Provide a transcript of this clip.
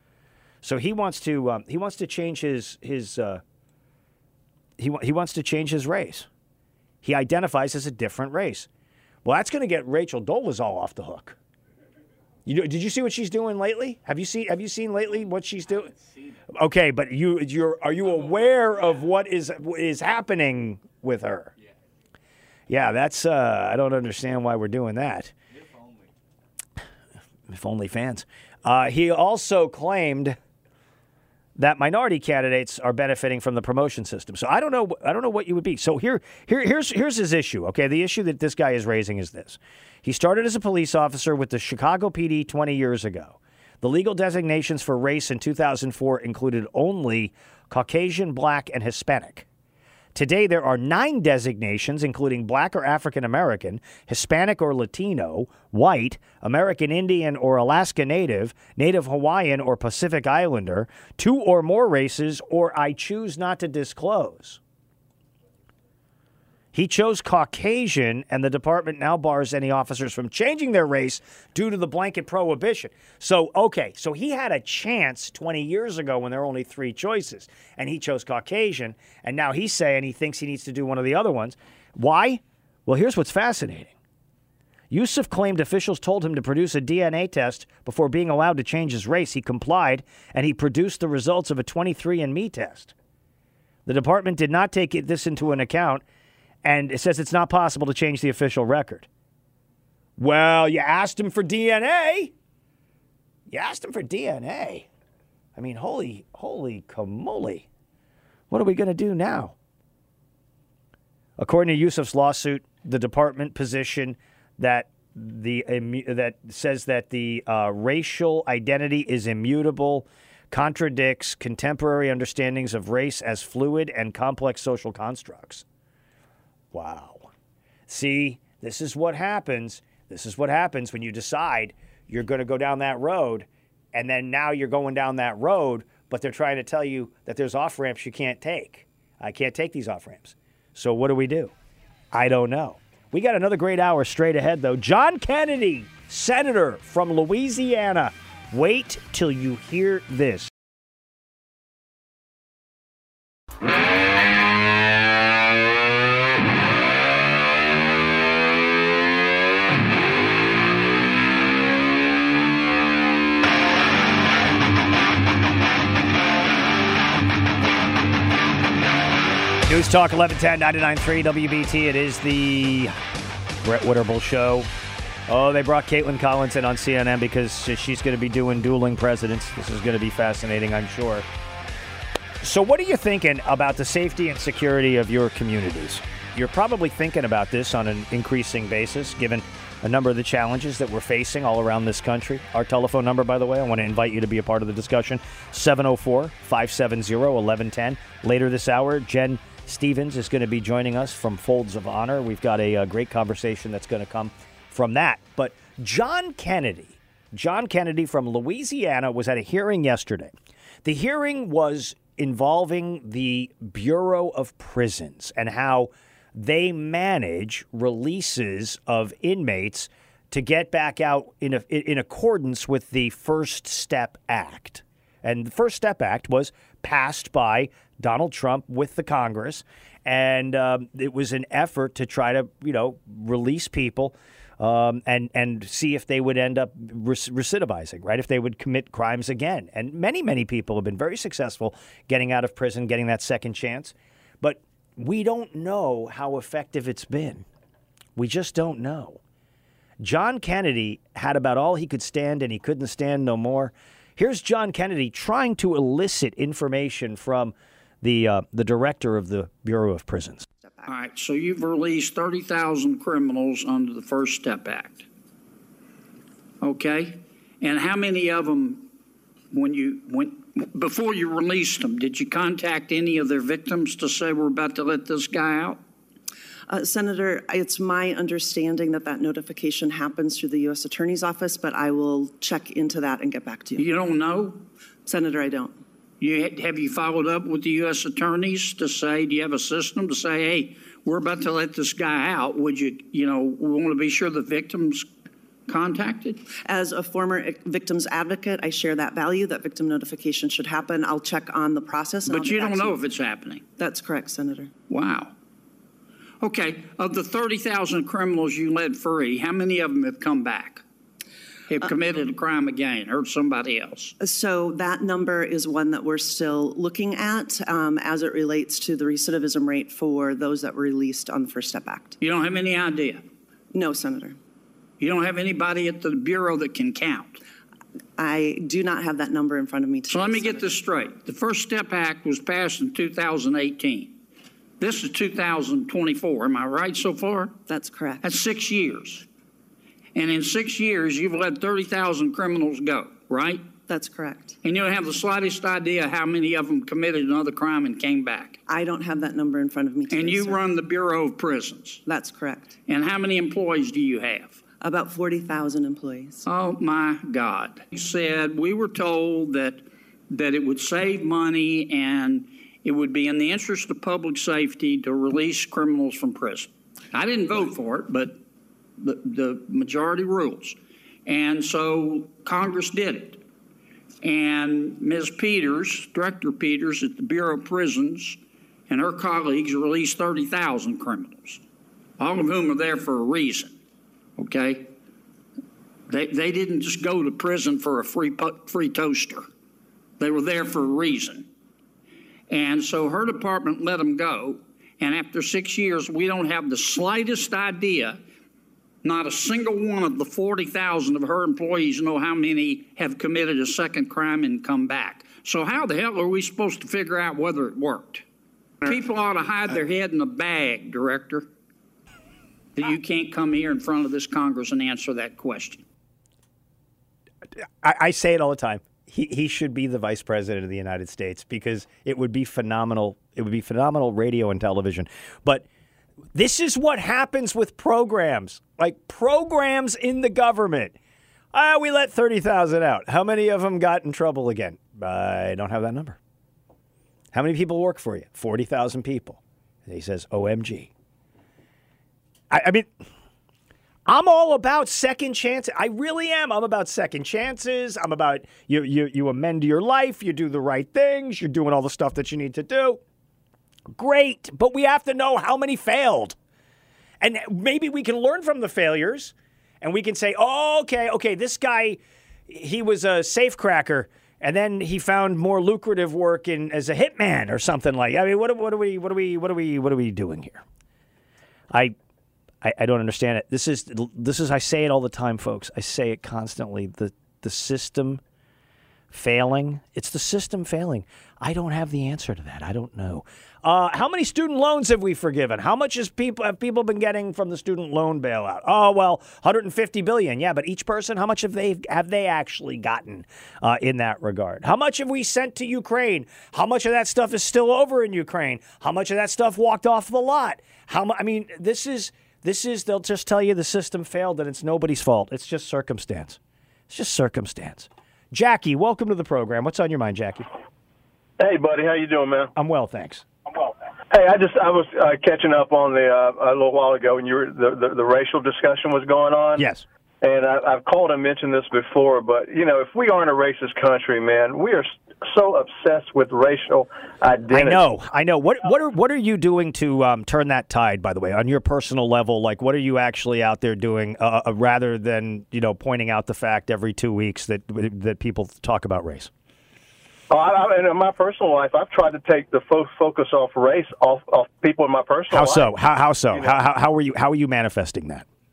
So he wants to um, he wants to change his his uh, he he wants to change his race. He identifies as a different race. Well, that's going to get Rachel Dolezal off the hook. You know, did you see what she's doing lately? Have you seen Have you seen lately what she's doing? Okay, but you you're are you aware of what is is happening with her? Yeah, that's uh, I don't understand why we're doing that. If only if only fans. Uh, he also claimed that minority candidates are benefiting from the promotion system. So I don't know. I don't know what you would be. So here, here, here's here's his issue. Okay, the issue that this guy is raising is this: he started as a police officer with the Chicago PD 20 years ago. The legal designations for race in 2004 included only Caucasian, Black, and Hispanic. Today, there are nine designations, including Black or African American, Hispanic or Latino, White, American Indian or Alaska Native, Native Hawaiian or Pacific Islander, two or more races, or I choose not to disclose. He chose Caucasian, and the department now bars any officers from changing their race due to the blanket prohibition. So, okay, so he had a chance 20 years ago when there were only three choices, and he chose Caucasian, and now he's saying he thinks he needs to do one of the other ones. Why? Well, here's what's fascinating. Yusuf claimed officials told him to produce a DNA test before being allowed to change his race. He complied, and he produced the results of a 23andMe test. The department did not take this into an account and it says it's not possible to change the official record. Well, you asked him for DNA. You asked him for DNA. I mean, holy, holy camole. What are we going to do now? According to Yusuf's lawsuit, the department position that the that says that the uh, racial identity is immutable contradicts contemporary understandings of race as fluid and complex social constructs. Wow. See, this is what happens. This is what happens when you decide you're going to go down that road, and then now you're going down that road, but they're trying to tell you that there's off ramps you can't take. I can't take these off ramps. So what do we do? I don't know. We got another great hour straight ahead, though. John Kennedy, Senator from Louisiana. Wait till you hear this. News Talk 1110 993 WBT. It is the Brett Winterble Show. Oh, they brought Kaitlan Collins in on CNN because she's going to be doing dueling presidents. This is going to be fascinating, I'm sure. So, what are you thinking about the safety and security of your communities? You're probably thinking about this on an increasing basis, given a number of the challenges that we're facing all around this country. Our telephone number, by the way, I want to invite you to be a part of the discussion 704 570 1110. Later this hour, Jen Stephens is going to be joining us from Folds of Honor. We've got a, a great conversation that's going to come from that. But John Kennedy, John Kennedy from Louisiana, was at a hearing yesterday. The hearing was involving the Bureau of Prisons and how they manage releases of inmates to get back out in, a, in accordance with the First Step Act. And the First Step Act was passed by Donald Trump with the Congress, and um, it was an effort to try to you know release people. Um, and and see if they would end up recidivizing, right? If they would commit crimes again. And many many people have been very successful getting out of prison, getting that second chance. But we don't know how effective it's been. We just don't know. John Kennedy had about all he could stand, and he couldn't stand no more. Here's John Kennedy trying to elicit information from the uh, the director of the Bureau of Prisons. All right, so you've released 30,000 criminals under the First Step Act. Okay? And how many of them when you when before you released them, did you contact any of their victims to say we're about to let this guy out? Uh, Senator, it's my understanding that that notification happens through the U.S. Attorney's Office, but I will check into that and get back to you. You don't know? Senator, I don't. You, have you followed up with the U.S. attorneys to say, do you have a system to say, hey, we're about to let this guy out? Would you, you know, we want to be sure the victims contacted? As a former victims advocate, I share that value that victim notification should happen. I'll check on the process. but you don't know if it's happening. That's correct, Senator. Wow. Okay, of the 30,000 criminals you let free, how many of them have come back? Have committed a crime again, hurt somebody else. So that number is one that we're still looking at um, as it relates to the recidivism rate for those that were released on the First Step Act. You don't have any idea? No, Senator. You don't have anybody at the Bureau that can count? I do not have that number in front of me today. So let me get this straight. The First Step Act was passed in 2018. This is 2024. Am I right so far? That's correct. That's six years. And in six years, you've let 30,000 criminals go, right? That's correct. And you don't have the slightest idea how many of them committed another crime and came back. I don't have that number in front of me today, And you sir. run the Bureau of Prisons. That's correct. And how many employees do you have? About 40,000 employees. Oh my God. You said we were told that that it would save money and it would be in the interest of public safety to release criminals from prison. I didn't vote for it, but the, majority rules. And so Congress did it. And Ms. Peters, Director Peters at the Bureau of Prisons, and her colleagues released 30,000 criminals, all of whom are there for a reason. Okay? They, they didn't just go to prison for a free, free toaster, they were there for a reason. And so her department let them go. And after six years, we don't have the slightest idea not a single one of the 40,000 of her employees know how many have committed a second crime and come back. So, how the hell are we supposed to figure out whether it worked? People ought to hide their head in a bag, Director. You can't come here in front of this Congress and answer that question. I, I say it all the time. He, he should be the vice president of the United States because it would be phenomenal. It would be phenomenal radio and television. But this is what happens with programs, like programs in the government. Ah, we let 30,000 out. How many of them got in trouble again? I don't have that number. How many people work for you? 40,000 people. And he says, OMG. I, I mean, I'm all about second chances. I really am. I'm about second chances. I'm about you, you, you amend your life, you do the right things, you're doing all the stuff that you need to do. Great, but we have to know how many failed. And maybe we can learn from the failures and we can say, oh, okay, okay, this guy, he was a safecracker and then he found more lucrative work in as a hitman or something like. I mean, what, what are we, what are we, what are we, what are we doing here? I, I, I don't understand it. This is, this is, I say it all the time, folks. I say it constantly. The, the system failing. It's the system failing. I don't have the answer to that. I don't know. Uh, how many student loans have we forgiven? How much has people have people been getting from the student loan bailout? Oh well, 150 billion. Yeah, but each person, how much have they have they actually gotten uh, in that regard? How much have we sent to Ukraine? How much of that stuff is still over in Ukraine? How much of that stuff walked off the lot? How mu- I mean, this is this is they'll just tell you the system failed and it's nobody's fault. It's just circumstance. It's just circumstance. Jackie, welcome to the program. What's on your mind, Jackie? Hey, buddy, how you doing, man? I'm well, thanks. I'm well. Thanks. Hey, I just I was uh, catching up on the uh, a little while ago when you were the, the the racial discussion was going on. Yes. And I, I've called and mentioned this before, but you know, if we aren't a racist country, man, we are so obsessed with racial identity. I know, I know. What what are what are you doing to um, turn that tide? By the way, on your personal level, like what are you actually out there doing, uh, uh, rather than you know pointing out the fact every two weeks that that people talk about race? Oh, I, I, in my personal life, I've tried to take the fo- focus off race off off people in my personal How life. so? How how so? You know. how, how how are you how are you manifesting that?